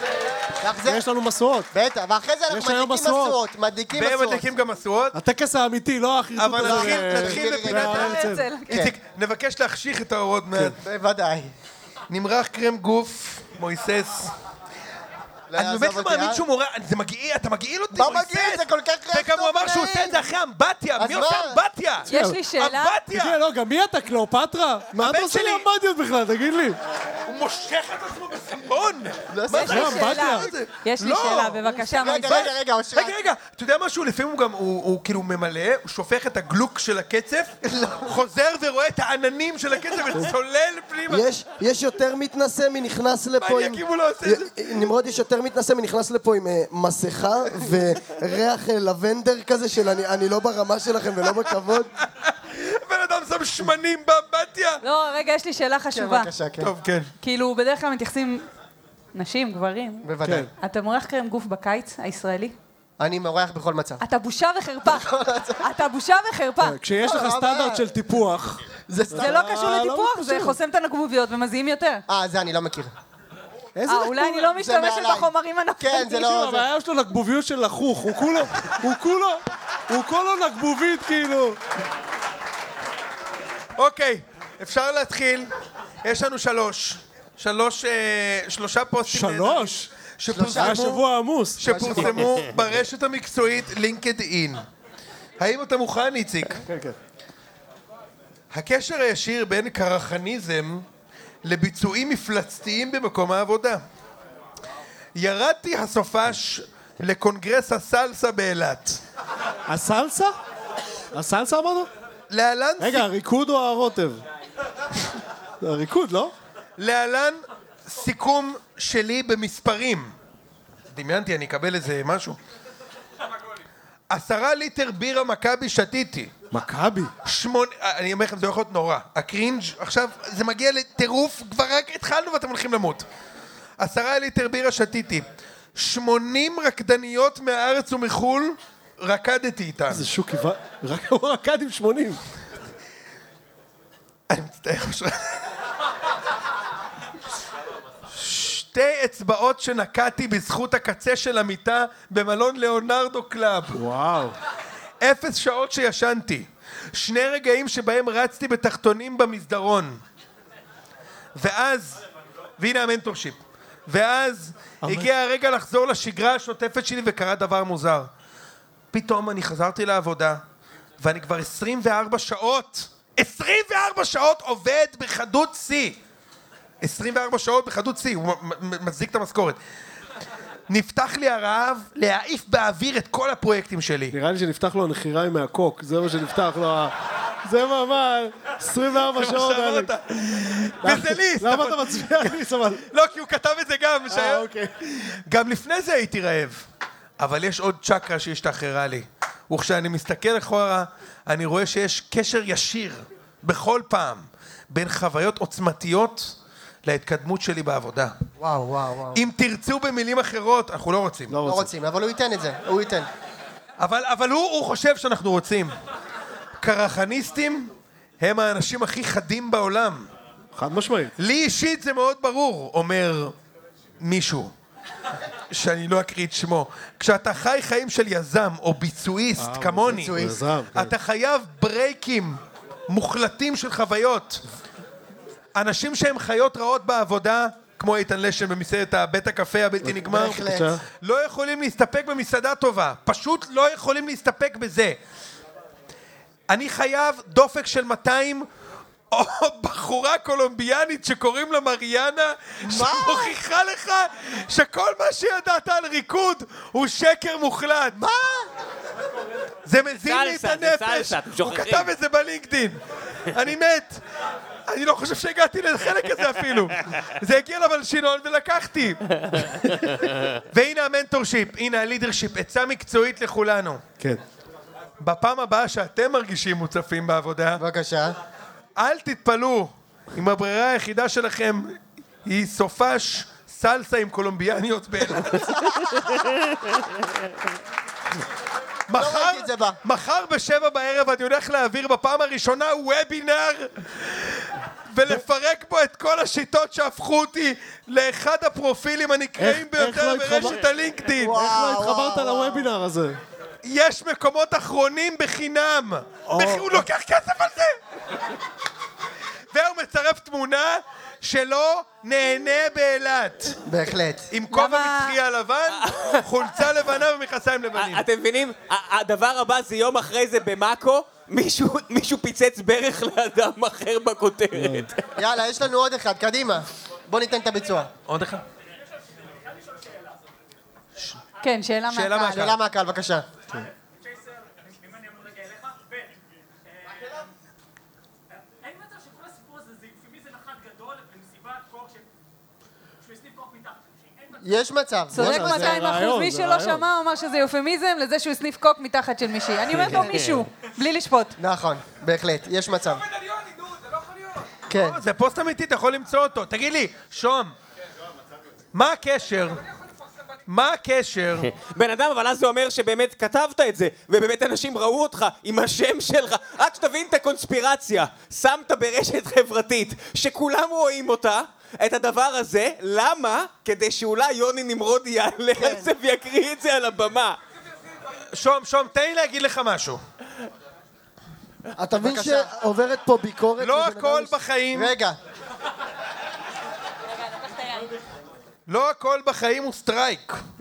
ואחרי- יש לנו מסורות. בטח, ואחרי זה אנחנו יש היום מדליקים מסורות. מסורות, מדליקים והם מסורות. מדליקים גם משואות, הטקס האמיתי, לא החרטוט אבל הזה. נתחיל- אה, נתחיל אה, בפינת ה... אה, הרצל. כן. איציק, נבקש להחשיך את האור עוד מעט. בוודאי. נמרח קרם גוף, מויסס. לא אני יעזוב באמת לא אותי, מאמין אה? שהוא מורה, זה מגעיל, אתה מגעיל אותי, מה מויסס. מגעיל? זה כל כך לא וגם הוא אמר שהוא עושה את זה אחרי אמבטיה, אז מי עושה מה? אמבטיה? יש לי שאלה. אמבטיה! תגיד, לא, גם מי אתה, קליאופטרה? מה אתה הבן עושה לי שלי. אמבטיות בכלל, תגיד לי? לא. הוא מושך את עצמו בסמבון! זה יש לי מה, שאלה, אמבטיה? יש לי לא. שאלה, בבקשה, מה רגע, נשמע? רגע, רגע, אושרת. רגע, רגע, אתה יודע משהו? לפעמים הוא גם, הוא הוא כאילו ממלא, הוא שופך את הגלוק של הקצף, לא. חוזר ורואה את העננים של הקצף וצולל פנימה. יש, יש יותר מתנשא מנכנס לפה עם... מניאק אם הוא לא עושה את זה. נמרוד, יש יותר מתנשא מנכנס לפה עם אה, מסכה וריח אה, לבנדר כזה של אני, אני לא ברמה שלכם ולא בכבוד. בן אדם שם שמנים באמבטיה. לא, רגע, יש לי שאלה חשובה. בבקשה, כן. טוב, כן. כאילו, בדרך כלל מתייחסים נשים, גברים. בוודאי. כן. אתה מורח קרם גוף בקיץ הישראלי? אני מארח בכל מצב. אתה בושה וחרפה. לא, אתה בושה וחרפה. כן, כשיש לך סטנדרט של טיפוח, זה סתם. זה לא קשור לא לטיפוח, זה קשור. חוסם את הנקבוביות ומזיעים יותר. אה, זה אני לא מכיר. איזה אה, אולי אני לא זה משתמשת מעליי. בחומרים הנפליים. כן, זה תקשיב, לא... זה- הבעיה שלו נקבוביות של לחוך, הוא כולו, הוא כולו, הוא כולו נקבובית כאילו. אוקיי, אפשר להתחיל. יש לנו שלוש. שלוש, אה, שלושה פוסטים. שלוש? היה שפורסמו, שבוע עמוס. שפורסמו ברשת המקצועית לינקד אין. האם אתה מוכן, איציק? כן, כן. הקשר הישיר בין קרחניזם לביצועים מפלצתיים במקום העבודה. ירדתי הסופש לקונגרס הסלסה באילת. הסלסה? הסלסה אמרנו? להלן, רגע, הריקוד או הרוטב? זה הריקוד, לא? להלן סיכום שלי במספרים. דמיינתי, אני אקבל איזה משהו. עשרה ליטר בירה מכבי שתיתי. מכבי. שמונה... אני אומר לכם, זה יכול להיות נורא. הקרינג' עכשיו, זה מגיע לטירוף, כבר רק התחלנו ואתם הולכים למות. עשרה ליטר בירה שתיתי. שמונים רקדניות מהארץ ומחו"ל רקדתי איתן. זה שוק איבה... רק הוא רקד עם 80. אני מצטער אשרה. שתי אצבעות שנקעתי בזכות הקצה של המיטה במלון ליאונרדו קלאב. וואו. אפס שעות שישנתי. שני רגעים שבהם רצתי בתחתונים במסדרון. ואז, והנה המנטורשיפ. ואז הגיע הרגע לחזור לשגרה השוטפת שלי וקרה דבר מוזר. פתאום אני חזרתי לעבודה, ואני כבר 24 שעות, 24 שעות עובד בחדות שיא. 24 שעות בחדות שיא, הוא מ- מ- מצדיק את המשכורת. נפתח לי הרעב להעיף באוויר את כל הפרויקטים שלי. נראה לי שנפתח לו הנחיריים מהקוק, זה מה שנפתח לו ה... זה מה, מה, 24 שעות, אלק. וזה ליסט. למה אתה מצביע ליס, אבל... לא, כי הוא כתב את זה גם. שהיה- אה, אוקיי. גם לפני זה הייתי רעב. אבל יש עוד צ'קרה שהשתחררה לי. וכשאני מסתכל אחורה, אני רואה שיש קשר ישיר, בכל פעם, בין חוויות עוצמתיות להתקדמות שלי בעבודה. וואו, וואו, וואו. אם תרצו במילים אחרות, אנחנו לא רוצים. לא לא רוצה. רוצים, אבל הוא ייתן את זה, הוא ייתן. אבל, אבל הוא, הוא חושב שאנחנו רוצים. קרחניסטים הם האנשים הכי חדים בעולם. חד משמעית. לי אישית זה מאוד ברור, אומר מישהו, שאני לא אקריא את שמו. כשאתה חי חיים של יזם או ביצועיסט כמוני, ביצועיסט. יזם, כן. אתה חייב ברייקים מוחלטים של חוויות. אנשים שהם חיות רעות בעבודה, כמו איתן לשם במסעדת הבית הקפה הבלתי נגמר, בהחלט. לא יכולים להסתפק במסעדה טובה. פשוט לא יכולים להסתפק בזה. אני חייב דופק של 200 או בחורה קולומביאנית שקוראים לה מריאנה, שמוכיחה לך שכל מה שידעת על ריקוד הוא שקר מוחלט. מה? זה מזין לי את סלסה, זה הנפש. סלסה, אתם הוא שוכחים. כתב את זה בלינקדין. אני מת. אני לא חושב שהגעתי לחלק הזה אפילו. זה הגיע לבלשינון ולקחתי. והנה המנטורשיפ, הנה הלידרשיפ, עצה מקצועית לכולנו. כן. בפעם הבאה שאתם מרגישים מוצפים בעבודה, בבקשה. אל תתפלאו אם הברירה היחידה שלכם היא סופש סלסה עם קולומביאניות באילת. מחר- לא ראיתי את זה בא. מחר בשבע בערב אני הולך להעביר בפעם הראשונה וובינר ולפרק בו את כל השיטות שהפכו אותי לאחד הפרופילים הנקראים איך- איך ביותר לא התחבר- ברשת הלינקדאין. איך לא וואו, התחברת לוובינר הזה? יש מקומות אחרונים בחינם. בח- הוא לוקח כסף על זה! והוא מצרף תמונה שלו נהנה באילת. בהחלט. עם כובע למה- מצחייה לבן, חולצה לבנה ומכסיים לבנים. אתם מבינים? ה- הדבר הבא זה יום אחרי זה במאקו, מישהו מישהו פיצץ ברך לאדם אחר בכותרת. יאללה, יש לנו עוד אחד, קדימה. בוא ניתן את הביצוע. עוד אחד. כן, שאלה שאלה מהקהל. מהקהל. שאלה מהקהל, בבקשה. יש מצב. צודק יש מצב. 200 אחוז, רעיון, מי זה שלא רעיון. שמע אמר שזה יופימיזם לזה שהוא הסניף קוק מתחת של מישהי. אני אומרת לו מישהו, בלי לשפוט. נכון, בהחלט, יש מצב. לא כן. זה פוסט אמיתי, אתה יכול למצוא אותו. תגיד לי, שוהם, מה הקשר? מה הקשר? בן אדם, אבל אז זה אומר שבאמת כתבת את זה, ובאמת אנשים ראו אותך עם השם שלך. רק שתבין את הקונספירציה, שמת ברשת חברתית, שכולם רואים אותה, את הדבר הזה, למה? כדי שאולי יוני נמרודי יעלה על זה ויקריא את זה על הבמה. שוהם, שוהם, תן לי להגיד לך משהו. אתה מבין שעוברת פה ביקורת? לא לבן אדם הכל ש- בחיים, רגע, לא הכל בחיים הוא סטרייק.